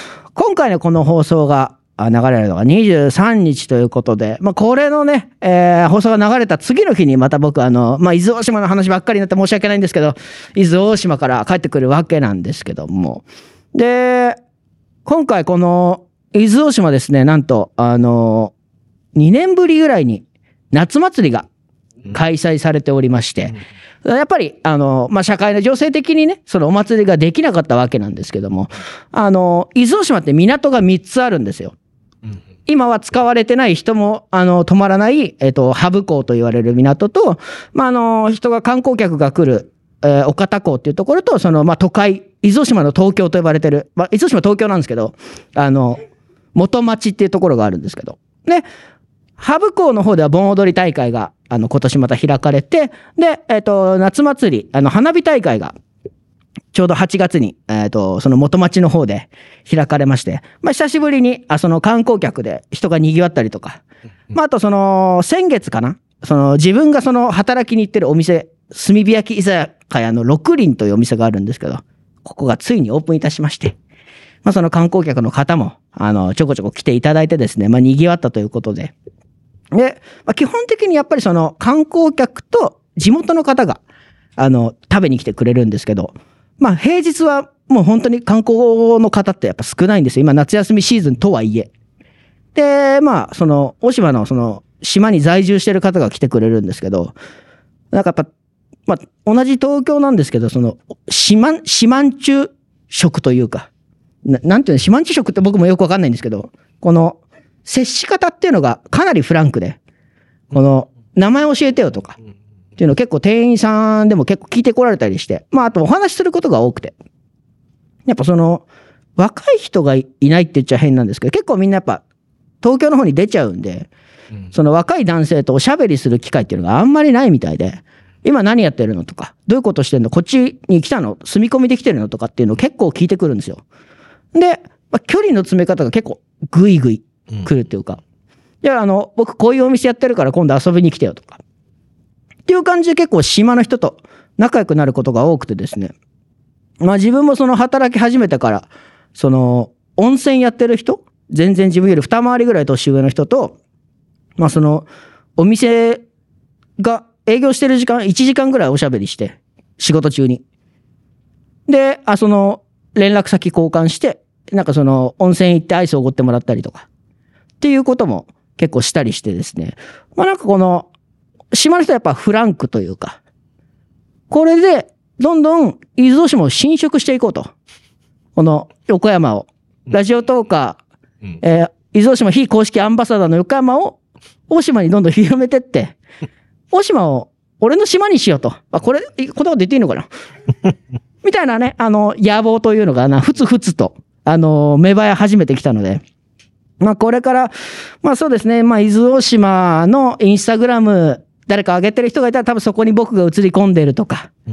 今回のこの放送が、あ流れるのが23日ということで、まあ、これのね、えー放送が流れた次の日にまた僕、あの、まあ、伊豆大島の話ばっかりになって申し訳ないんですけど、伊豆大島から帰ってくるわけなんですけども。で、今回この伊豆大島ですね、なんと、あの、2年ぶりぐらいに夏祭りが開催されておりまして、やっぱり、あの、まあ、社会の情勢的にね、そのお祭りができなかったわけなんですけども、あの、伊豆大島って港が3つあるんですよ。今は使われてない人も、あの、泊まらない、えっ、と、ハブ港と言われる港と、まあ、あの、人が観光客が来る、えー、岡田港っていうところと、その、まあ、都会、伊豆大島の東京と呼ばれてる、まあ、伊豆大島東京なんですけど、あの、元町っていうところがあるんですけど、ね、ハブ港の方では盆踊り大会が、あの、今年また開かれて、で、えっ、と、夏祭り、あの、花火大会が、ちょうど8月に、えっ、と、その元町の方で開かれまして、まあ、久しぶりに、あ、その観光客で人が賑わったりとか、まあ、あとその、先月かなその、自分がその、働きに行ってるお店、炭火焼き居酒屋の六輪というお店があるんですけど、ここがついにオープンいたしまして、まあ、その観光客の方も、あの、ちょこちょこ来ていただいてですね、まあ、賑わったということで。で、まあ、基本的にやっぱりその観光客と地元の方が、あの、食べに来てくれるんですけど、まあ、平日はもう本当に観光の方ってやっぱ少ないんですよ。今、夏休みシーズンとはいえ。で、まあ、その、大島のその、島に在住してる方が来てくれるんですけど、なんかやっぱ、まあ、同じ東京なんですけど、その、島、島ん中食というか、ななんていうの、島ん中食って僕もよくわかんないんですけど、この、接し方っていうのがかなりフランクで、この、名前教えてよとか、っていうのを結構店員さんでも結構聞いてこられたりして、まああとお話しすることが多くて。やっぱその、若い人がいいないって言っちゃ変なんですけど、結構みんなやっぱ東京の方に出ちゃうんで、その若い男性とおしゃべりする機会っていうのがあんまりないみたいで、今何やってるのとか、どういうことしてんのこっちに来たの住み込みできてるのとかっていうのを結構聞いてくるんですよ。で、まあ、距離の詰め方が結構グイグイ来るっていうか、じゃああの、僕こういうお店やってるから今度遊びに来てよとか、っていう感じで結構島の人と仲良くなることが多くてですね。まあ自分もその働き始めてから、その温泉やってる人、全然自分より二回りぐらい年上の人と、まあそのお店が営業してる時間、1時間ぐらいおしゃべりして、仕事中に。で、あ、その連絡先交換して、なんかその温泉行ってアイスをおごってもらったりとか、っていうことも結構したりしてですね。まあなんかこの、島の人はやっぱフランクというか、これで、どんどん伊豆大島を侵食していこうと。この横山を。ラジオトーカー、うんえー伊豆大島非公式アンバサダーの横山を、大島にどんどん広めてって、 大島を俺の島にしようと。あ、これ、いこんなこと言っていいのかな みたいなね、あの、野望というのがな、ふつふつと、あの、芽生え始めてきたので、まあこれから、まあそうですね、まあ伊豆大島のインスタグラム、誰か上げてる人がいたら多分そこに僕が映り込んでるとか、